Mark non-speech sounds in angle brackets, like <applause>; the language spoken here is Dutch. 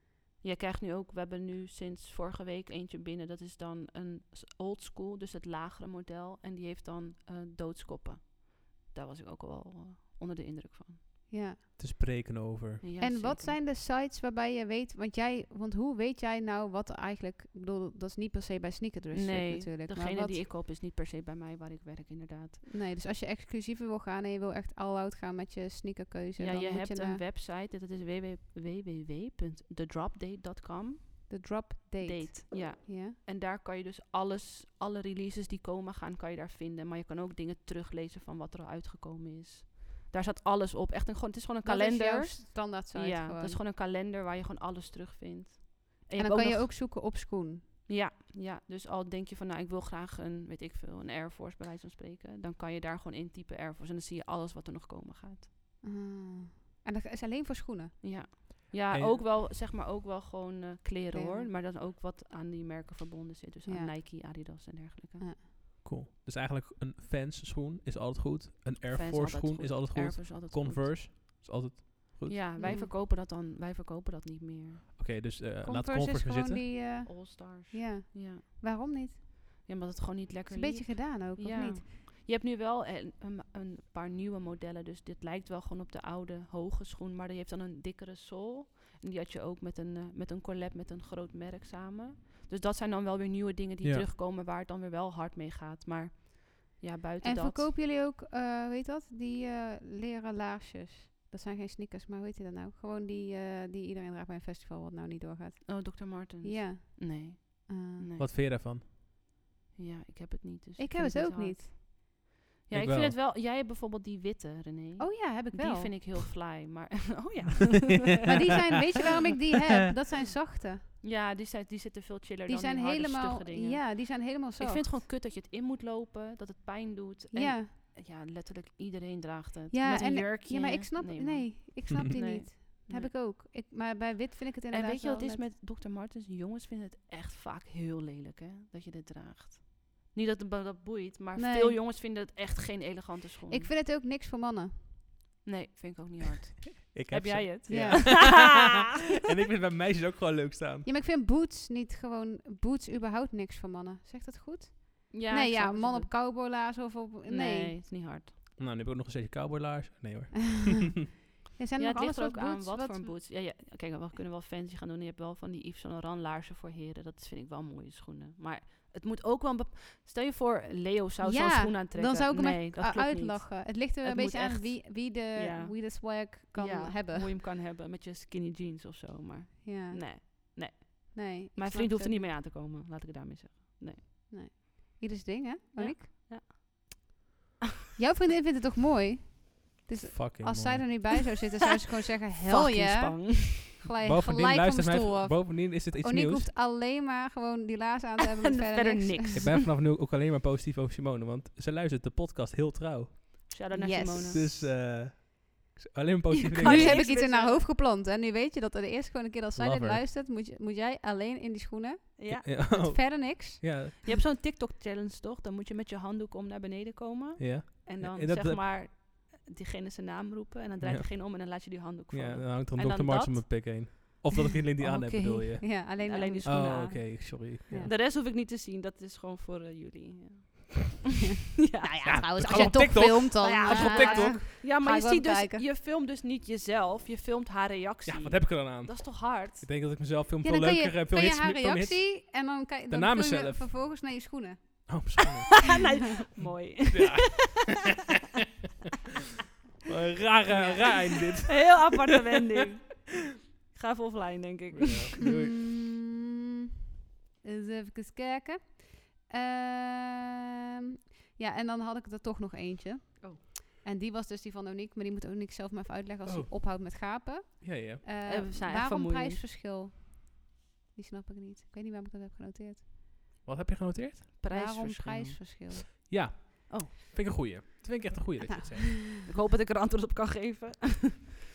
Jij krijgt nu ook, we hebben nu sinds vorige week eentje binnen. Dat is dan een s- old school, dus het lagere model. En die heeft dan eh, doodskoppen. Daar was ik ook wel eh, onder de indruk van. ja. <laughs> Te spreken over. Ja, en wat zeker. zijn de sites waarbij je weet... Want, jij, want hoe weet jij nou wat er eigenlijk... Ik bedoel, dat is niet per se bij Sneaker District Nee, natuurlijk. maar degene wat- die ik koop is niet per se bij mij waar ik werk, inderdaad. Nee, dus als je exclusiever wil gaan en je wil echt all-out gaan met je sneakerkeuze... ja, dan je moet hebt je een naar website, dat is www- www.thedropdate.com. de drop date. Date, ja. Ja. En daar kan je dus alles, alle releases die komen gaan, kan je daar vinden. Maar je kan ook dingen teruglezen van wat er al uitgekomen is. Daar staat alles op. Echt een, gewoon, het is gewoon een Dat kalender. is jouw standaard site ja, gewoon. dat is gewoon een kalender waar je gewoon alles terugvindt. en je dan hebt kan je nog- ook zoeken op schoen. Ja, ja, dus al denk je van, nou, ik wil graag een, weet ik veel, een Air Force bij wijze van spreken. Dan kan je daar gewoon intypen Air Force en dan zie je alles wat er nog komen gaat. Ah. En dat is alleen voor schoenen. Ja, ja En- ook wel, zeg maar, ook wel gewoon eh, kleren hoor. Kleren. Maar dan ook wat aan die merken verbonden zit. Dus Ja. aan Nike, Adidas en dergelijke. Ja. Cool. Dus eigenlijk een fans schoen is altijd goed. Een Air Fans Force altijd schoen goed. is altijd Air goed. Force is altijd goed. Converse is altijd... goed. Ja, wij Ja. verkopen dat dan, wij verkopen dat niet meer. Oké, dus eh, laat Converse is Converse maar gewoon zitten. die... eh, All Stars. Ja, ja, ja. waarom niet? omdat het gewoon niet Het is lekker een beetje gedaan ook, Ja. of niet? Je hebt nu wel eh, een, een paar nieuwe modellen, dus dit lijkt wel gewoon op de oude hoge schoen, maar die heeft dan een dikkere sol. En En die had je ook met een, eh, met een collab met een groot merk samen. Dus dat zijn dan wel weer nieuwe dingen die Ja. terugkomen waar het dan weer wel hard mee gaat. Maar ja, buiten En dat... verkopen jullie ook, eh weet dat, die eh, leren laarsjes? Dat zijn geen sneakers, maar hoe heet je dat nou? Gewoon die, eh, die iedereen draagt bij een festival, wat nou niet doorgaat. Oh, Dr. Martens. Ja. Nee, eh, nee. Wat vind je daarvan? Ja, ik heb het niet. Dus Ik heb vind het ook hard. niet. Ja, Ik ik, vind wel. het wel... Jij hebt bijvoorbeeld die witte, René. Oh ja, heb ik wel. Die vind ik heel fly, maar... <laughs> oh ja. <laughs> Maar die <laughs> zijn, weet je waarom ik die heb? Dat zijn zachte. Ja, die, zijn, die zitten veel chiller Die dan zijn die harde, helemaal, stugge dingen. ja, die zijn helemaal zacht. Ik vind het gewoon kut dat je het in moet lopen, dat het pijn doet. En Ja, ja, letterlijk iedereen draagt het. ja, Met een en, jurkje. ja, maar ik snap, nee, man. ik <laughs> snap die Nee, niet. Heb nee. ik ook. Ik, maar bij wit vind ik het En inderdaad weet je wat wel het is met Dr. Martens? Jongens vinden het echt vaak heel lelijk, hè? Dat je dit draagt. Niet dat het bo- dat boeit, maar Nee. veel jongens vinden het echt geen elegante schoen. Ik vind het ook niks voor mannen. nee, vind ik ook niet hard. Ik Heb ze. jij het? Ja. <laughs> en ik vind bij meisjes ook gewoon leuk staan. Ja, maar ik vind boots niet gewoon... Boots überhaupt niks voor mannen. Zegt dat goed? Ja, nee, ik ja, snap wat man je op bedoelt. cowboylaars of op... Nee. <laughs> <laughs> Nee, het is niet hard. Nou, nu heb ik ook nog een setje cowboylaars. Nee hoor. Er zijn ja, nog het ligt alles er ook ook aan boots. wat, voor een boots. Ja, ja, kijk, we kunnen wel fancy gaan doen. Je hebt wel van die Yves Saint Laurent laarzen voor heren. Dat vind ik wel mooie schoenen. Maar het moet ook wel... een bep- Stel je voor, Leo zou Ja, zo'n schoen aantrekken. Dan zou ik hem nee, echt dat a- klopt niet. uitlachen. Het ligt er Het een beetje moet aan echt- wie, wie, de, Ja. wie de swag kan Ja, hebben. Hoe je hem kan hebben met je skinny jeans of zo. Maar Ja. nee, Nee, ik mijn snap vriend hoeft er het. niet mee aan te komen. Laat ik het daarmee zeggen. Ieders ding, hè? Monique? ja. <laughs> Jouw vriendin vindt het toch mooi? Dus Fucking als zij mooi. er niet bij zou zitten, zou ze gewoon <laughs> zeggen... Hel je, Fucking glij- <laughs> spang. gelijk, Bovendien, van de luister stoel mij, af. bovendien is dit iets Oniek nieuws. hoeft alleen maar gewoon die <laughs> laars aan te hebben. En en verder niks. Ik ben vanaf nu ook alleen maar positief over Simone, want ze luistert de podcast heel trouw. Shout-out naar Yes. Simone. Dus eh, ik z- alleen maar positieve Je dingen. kan Nu niks heb ik iets in haar missen. hoofd geplant. En nu weet je dat de eerste gewoon een keer als zij dit Lover. luistert, moet, je, moet jij alleen in die schoenen. Ja. <laughs> Ja, met oh, Verder niks. ja, Je hebt zo'n TikTok-challenge, toch? Dan moet je met je handdoek om naar beneden komen. ja, En Ja, dan en dat- zeg maar diegene zijn naam roepen. En dan draait Ja. diegene om en dan laat je die handdoek vallen. ja, dan hangt er En een dan Dr. Martens dat? om mijn pik heen. Of dat ik die link die aan heb, Oh, Oké. bedoel je? Ja, alleen, Alleen die die schoenen Oh, aan. oké, sorry. Ja. Ja. De rest hoef ik niet te zien, dat is gewoon voor eh, jullie. <laughs> Ja. ja. Nou ja, Ja, trouwens, dat als kan je op toch TikTok. filmt dan... Nou ja, als je op eh, TikTok. Ja, Ga maar je, ik wel ziet dus, kijken. je filmt dus niet jezelf, je filmt haar reactie. Ja, wat heb ik er dan aan? Dat is toch <laughs> hard? Ik denk dat ik mezelf veel, Ja, veel dan kan je, leuker heb. Veel kan je hits- haar veel hits- reactie en dan, kijk, dan naam film je mezelf. vervolgens naar je schoenen. Oh, misschien. Nee, mooi. <laughs> ja. <laughs> Wat een rare, raar einde dit. Heel aparte wending. Ik ga even offline, denk ik. Ja, doei. Mm, eens even kijken. Ehm, ja, en dan had ik er toch nog eentje. Oh. En die was dus die van Oniek, maar die moet Oniek zelf maar even uitleggen als hij Oh. ophoudt met gapen. Ja, ja. Eh, Eh, we zijn echt waarom vermoeiend. prijsverschil? Die snap ik niet. Ik weet niet waarom ik dat heb genoteerd. Wat heb je genoteerd? Waarom Prijsverschil. prijsverschil? Ja. Oh. Vind ik een goeie. Dat vind ik echt een goeie dat je Nou. het zegt. Ik hoop dat ik er antwoord op kan geven.